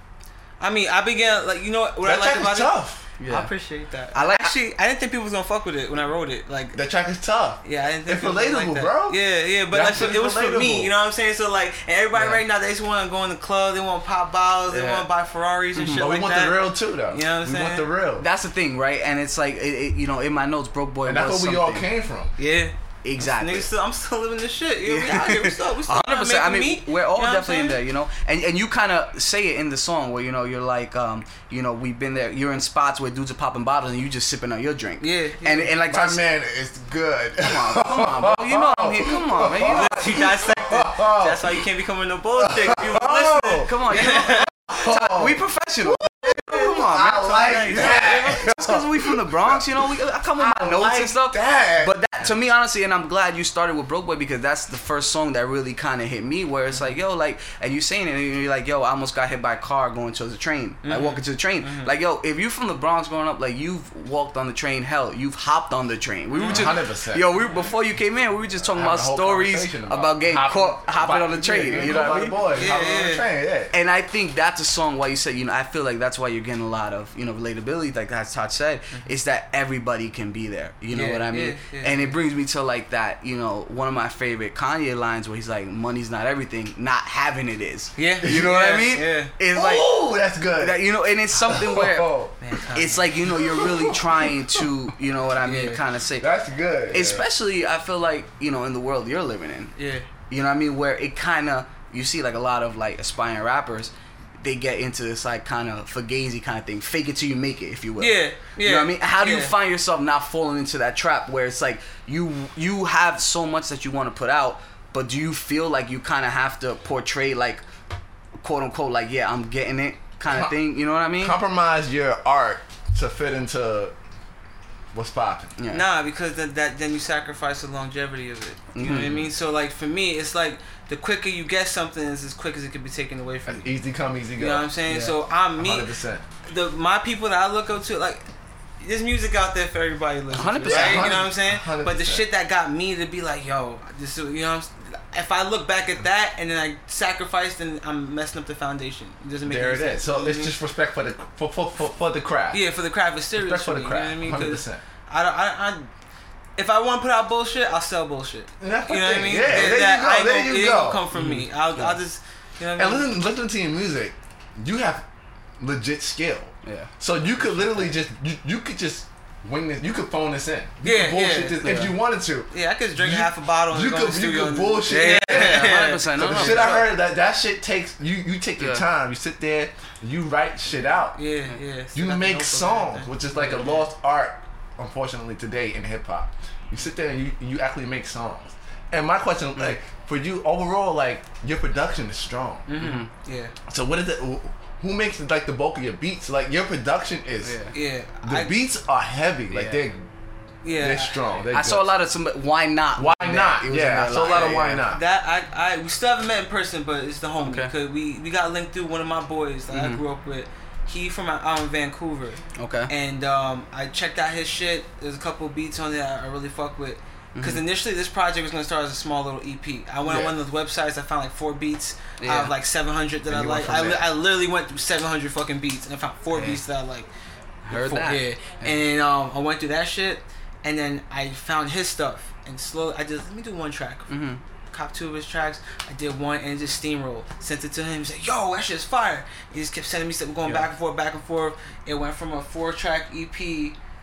I mean, I began like you know what That I like track about is tough. it. Yeah. I appreciate that. I I like- like actually. I didn't think people was gonna fuck with it when I wrote it. Like That track is tough. Yeah, I didn't think It's people would relatable, like that. bro. Yeah, yeah, but That like, so shit it was for relatable. me. You know what I'm saying? So like, and everybody Yeah. right now, they just want to go in the club. They want to pop bottles. They Yeah. want to buy Ferraris and shit But like we Mm-hmm. want that. the real too, though. You know what I'm we want saying? the real. That's the thing, right? And it's like, it, it, you know, in my notes, broke boy. and that's where was we all something. came from. yeah. Exactly. Niggas, still, I'm still living this shit. You know, we out here. We still, we still hundred out percent. I making mean, meat. we're all You know what I'm definitely in there, saying? you know. And and you kind of say it in the song where you know you're like, um, you know, we've been there. You're in spots where dudes are popping bottles and you just sipping on your drink. Yeah, And and like My Tosh- man is good. Come on, come on, bro. You know I'm here. Come on, man. You know, You dissect it. That's why you can't be coming no bullshit. If you were Oh. listening. come on. You know, Tosh, we professional. Come on, man. I like that. Just because we from the Bronx, you know, we I come with my notes like and stuff. that. But that that to me, honestly, and I'm glad you started with Broke Boy because that's the first song that really kind of hit me where it's like, yo, like, and you saying it, and you're like, yo, I almost got hit by a car going towards the train, like walking to the train. Like, yo, if you're from the Bronx growing up, like, you've walked on the train, hell, you've hopped on the train. Mm-hmm. We were just, 100%. yo, we were, before you came in, we were just talking Having about a whole stories conversation about, getting caught hopping on the train. yeah, you know what I mean? about the Boys, hopping on the yeah. train, yeah. and I think that's a song why you said you know I feel like that's why you're getting a lot of you know relatability like that's Todd said is that everybody can be there you know Mm-hmm. Yeah, what I mean yeah, yeah, and it brings me to like that you know one of my favorite Kanye lines where he's like money's not everything not having it is Yeah. you know what I Yeah, mean yeah. it's like Ooh, that's good. that you know and it's something where Oh, it's like you know you're really trying to you know what I mean Yeah. kind of say that's good. especially I feel like you know in the world you're living in Yeah. you know what I mean? Where it kind of you see like a lot of like aspiring rappers, they get into this like kind of fugazi kind of thing, fake it till you make it, if you will. Yeah, You know what I yeah, mean? How do you yeah. find yourself not falling into that trap where it's like you you have so much that you want to put out, but do you feel like you kind of have to portray like quote unquote like yeah I'm getting it kind of Com- thing? You know what I mean? compromise your art to fit into what's popping. Yeah. Nah, because then that then you sacrifice the longevity of it. You know what I Mm-hmm. mean? So like for me, it's like the quicker you get something is as quick as it can be taken away from you. Easy come, easy go. You know what I'm saying? So I'm me, 100%. the my people that I look up to, like there's music out there for everybody to listen 100%. to, right? You know what I'm saying? 100%. But the shit that got me to be like, yo, this is you know, what I'm, s- if I look back at that and then I sacrificed, then I'm messing up the foundation. It doesn't make There any it sense. is. So You it's know what I mean? just respect for the for for, for, for the craft. yeah, for the craft is serious. Respect for for the me, craft, You know what I mean? 'Cause 100%. I don't. I, I, if I want to put out bullshit, I'll sell bullshit. And that's you the know what I thing. mean? Yeah, there you go, I ain't there gonna- you it ain't go. Mm-hmm. gonna come from me. I'll, I'll just. You know what I And mean? listen, listen to your music, you have legit skill. Yeah. So you could literally just you, you could just wing this. You could phone this in. You Yeah, Could bullshit yeah. this Yeah. if you wanted to. Yeah, I could drink You- half a bottle and you go could- to the you studio. could and- bullshit. Yeah, Yeah, yeah. 100%. No, the no, shit no. I heard that that shit takes you. You take your Yeah. time. You sit there. You write shit out. Yeah, yeah. So You that's make notebook songs, and which is like a lost art, unfortunately, today in hip hop. You sit there and you, you actually make songs. And my question, like, for you overall, like, your production is strong. everything. Yeah, So, what is it? wh- Who makes like the bulk of your beats? Like, your production is Yeah. yeah. the I, beats are heavy. Like, Yeah. they're yeah. they're strong. They're I saw a good. lot of some why not Why Yeah, not? it was in Yeah, that I saw a lot line. of why Yeah. not. That I, I we still haven't met in person, but it's the homie Okay. because we we got linked through one of my boys that Mm-hmm. I grew up with. He from out in Vancouver. Okay. and um, I checked out his shit. There's a couple beats on there I I really fuck with. Because initially this project was gonna start as a small little EP. I went Mm-hmm. Yeah. on one of those websites. I found like four beats Yeah. out of like 700 that I you went like. from I, li- there. I literally went through 700 fucking beats and I found four beats that I like. Heard Four- that. Yeah. And um, I went through that shit, and then I found his stuff. And slowly, I just let me do one track. Mm-hmm. Cop two of his tracks. I did one and just steamrolled. Sent it to him. He said, "Yo, that shit's fire." He just kept sending me stuff. We're going back and forth, back and forth. It went from a four-track EP